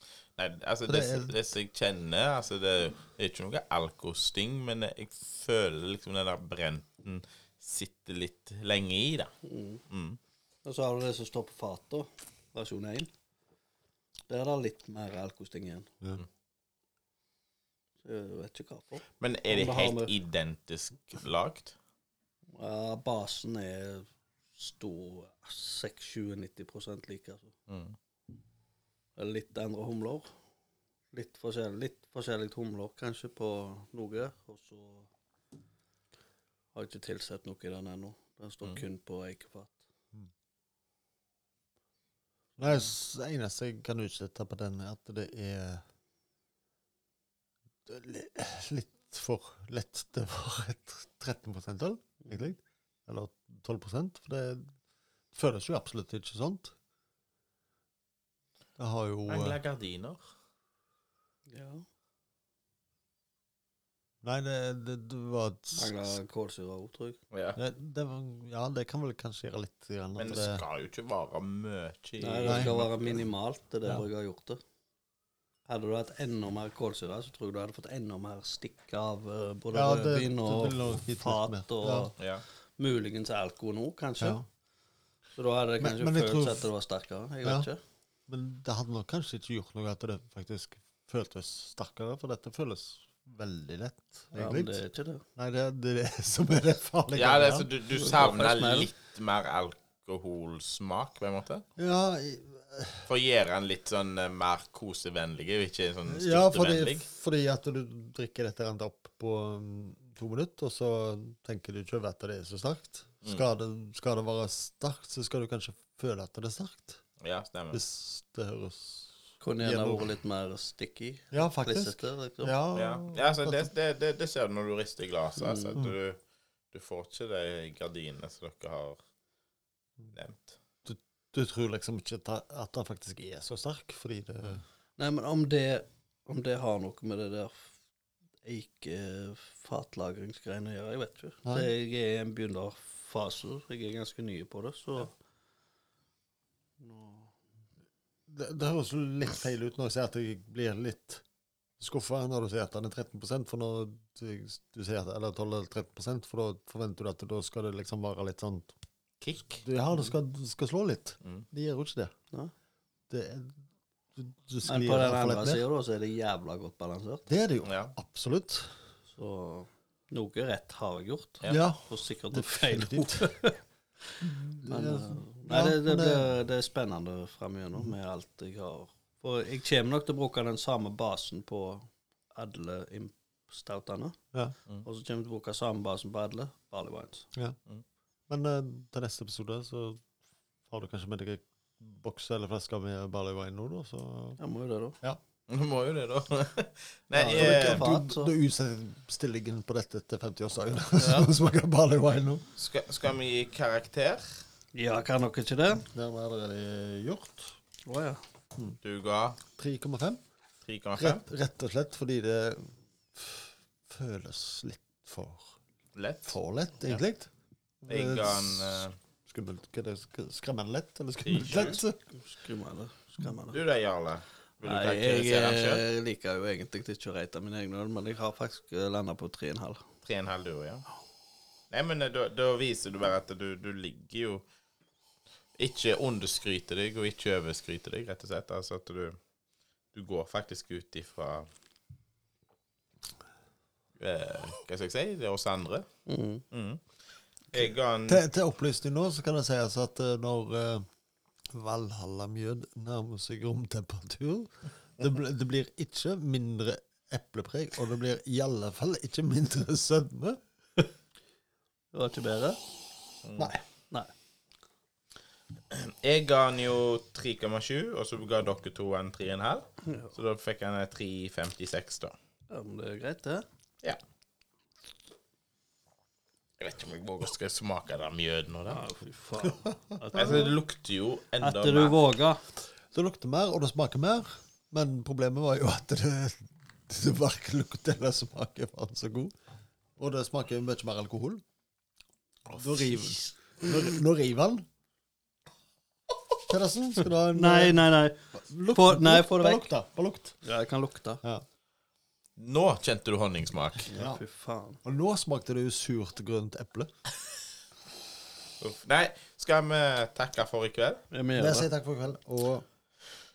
Nei, altså For det, det er- det som jeg kjenner altså det, det er ikke noe alkosting, men jeg føler liksom den der brenten sitter litt lenge i, da. Mm. Og så har du det som står på fatet, versjon 1. Der er det litt mer alkosting igjen. Ja. Så jeg vet ikke hvorfor. Men er Om det det har helt med- identisk lagd? Ja, basen er stor 6-7-90 lik, altså. Mm. Litt andre humler. Litt forskjellig, litt forskjellig humler kanskje på noe, og så har jeg ikke tilsett noe i den ennå. Den står Mm. kun på eikefat. Nei, s- det eneste jeg kan utsette på den, er at det er det er li- litt for lett. Det var et 13 %-øl, egentlig. Eller 12 for det føles jo absolutt ikke sånt. Det har jo Mangler gardiner. Ja. Nei, det, det, det var et s- Mangler kålsyre òg, tror jeg. Ja. det, det, var- Ja, det kan vel kanskje gjøre litt grann, Men at det det, skal jo ikke vare mye i Nei, det skal være minimalt. Det er Ja. derfor jeg har gjort det. Hadde du hatt enda mer kålsyre, så tror jeg du hadde fått enda mer stikk av eh, både Ja, det- rødvin det vil nok gitt og litt mer. fat og Ja. Ja. muligens alkohol nå, kanskje. ja. Så da hadde det Men- kanskje men jeg føltes tror- at det var sterkere. Jeg vet Ja. ikke. Men det hadde nok kanskje ikke gjort noe at det faktisk føltes sterkere, for dette føles veldig lett, Ja, men egentlig. det er ikke det. Nei, det, det er det som er det farlige. ja, det, er her. så du, du Først savner smell. litt mer alkoholsmak, på en måte? ja, i- For å gjøre den litt sånn eh, mer kosevennlig, og ikke sånn ja fordi, styrtevennlig. fordi at du drikker dette rent opp på mm, to minutter, og så tenker du ikke over at det er så sterkt. Mm. Skal det, skal det være sterkt, så skal du kanskje føle at det er sterkt. Ja, stemmer. Hvis det høres Kunne gjerne Gjennom- vært litt mer sticky. Ja, faktisk. Klissete, liksom. Ja, Ja, ja altså, det, det, det, det ser du når du rister i glasset. Altså, at du, du får ikke de gardinene som dere har nevnt. Du tror liksom ikke at det- at den faktisk er så sterk, fordi det Mm. Nei, men om det, om det har noe med det der f- eikefatlagringsgreiene å gjøre, jeg vet ikke. Nei. Det, jeg er i en begynnerfase. Jeg er ganske ny på det, så nå, Det, det høres jo litt feil ut når jeg sier at jeg blir litt skuffa når du sier at den er 13 for når du, du sier at, eller 12 eller 13 for da forventer du at da skal det liksom være litt sånn Kick. du, Ja, det skal, det skal slå litt. Mm. Det gjør jo ikke det. Nei. det er- du, du Men sklir på den iallfall litt andre ned. sida, da, så er det jævla godt balansert. Det er det jo. Ja. Absolutt. Så noe rett har jeg gjort. Ja. Ja. Og sikkert noe feil ord. Definitivt. Men, Ja, eh, nei, det, det, men det- blir- det er spennende framover med alt jeg har. For jeg kommer nok til å bruke den samme basen på alle impstautene. Ja. Og så kommer jeg til å bruke samme basen på alle barley wines. Men eh, til neste episode så har du kanskje med deg en boks eller flaske med Barley Wine nå, da, så Jeg må jo det, da. Du må jo det, da. Nei, Ja, eh, det er bra. Du, du utstiller ingen på dette til 50-årsdagen. Ja. Smaker barley wine nå. skal, skal vi gi karakter? Ja, kan dere ikke det? Det har vi allerede gjort. Å ja. Du ga 3,5. 3,5. Rett, rett og slett fordi det f- føles litt for, Lett. for lett, egentlig. Jeg ga en eh, Skummelt. Hva er det? Sk- Skremmende lett, eller Ikke. skummelt lett? Skremmende. Skremmende. Du da, Jarle. Vil du Nei, jeg karakterisere den sjøl? eh, liker jo egentlig ikke å rate mine egne øl, men jeg har faktisk landa på 3,5. 3,5 du òg, ja. Nei, men eh, da, da viser du bare at du, du ligger jo Ikke underskryter deg, og ikke overskryter deg, rett og slett. Altså at du Du går faktisk ut ifra eh, Hva skal jeg si? Det er oss andre. Mm. Mm. Jeg ga en Til, til opplysning nå så kan det sies at eh, når eh, Valhalla-mjød nærmer seg romtemperatur det, bl det blir ikke mindre eplepreg, og det blir i alle fall ikke mindre sødme. Det var ikke bedre? Nei. Nei. Jeg ga han jo 3,7, og så ga dere to en 3,5. Så da fikk han en 3,56, da. Ja, men det er greit, det. Ja. Jeg vet ikke om jeg våger skal jeg smake den mjøden og den. Ja, fy faen. At, Altså, det lukter jo at enda du mer. våger. Det lukter mer, og det smaker mer, men problemet var jo at det, det verken lukter eller smaker var så god. Og det smaker mye mer alkohol. Nå river, nå, nå river han. Pedersen, skal du ha en Nei, nei, nei. lukt, få- nei, få det bare vekk. Lukt, da. Bare lukt. Ja, jeg kan lukte. Ja. Nå kjente du honningsmak. Ja. Fy faen. Og nå smakte det jo surt grønt eple. Uff. Nei, skal vi takke for i kveld? Jeg må Jeg gjøre det. sier takk for i kveld, og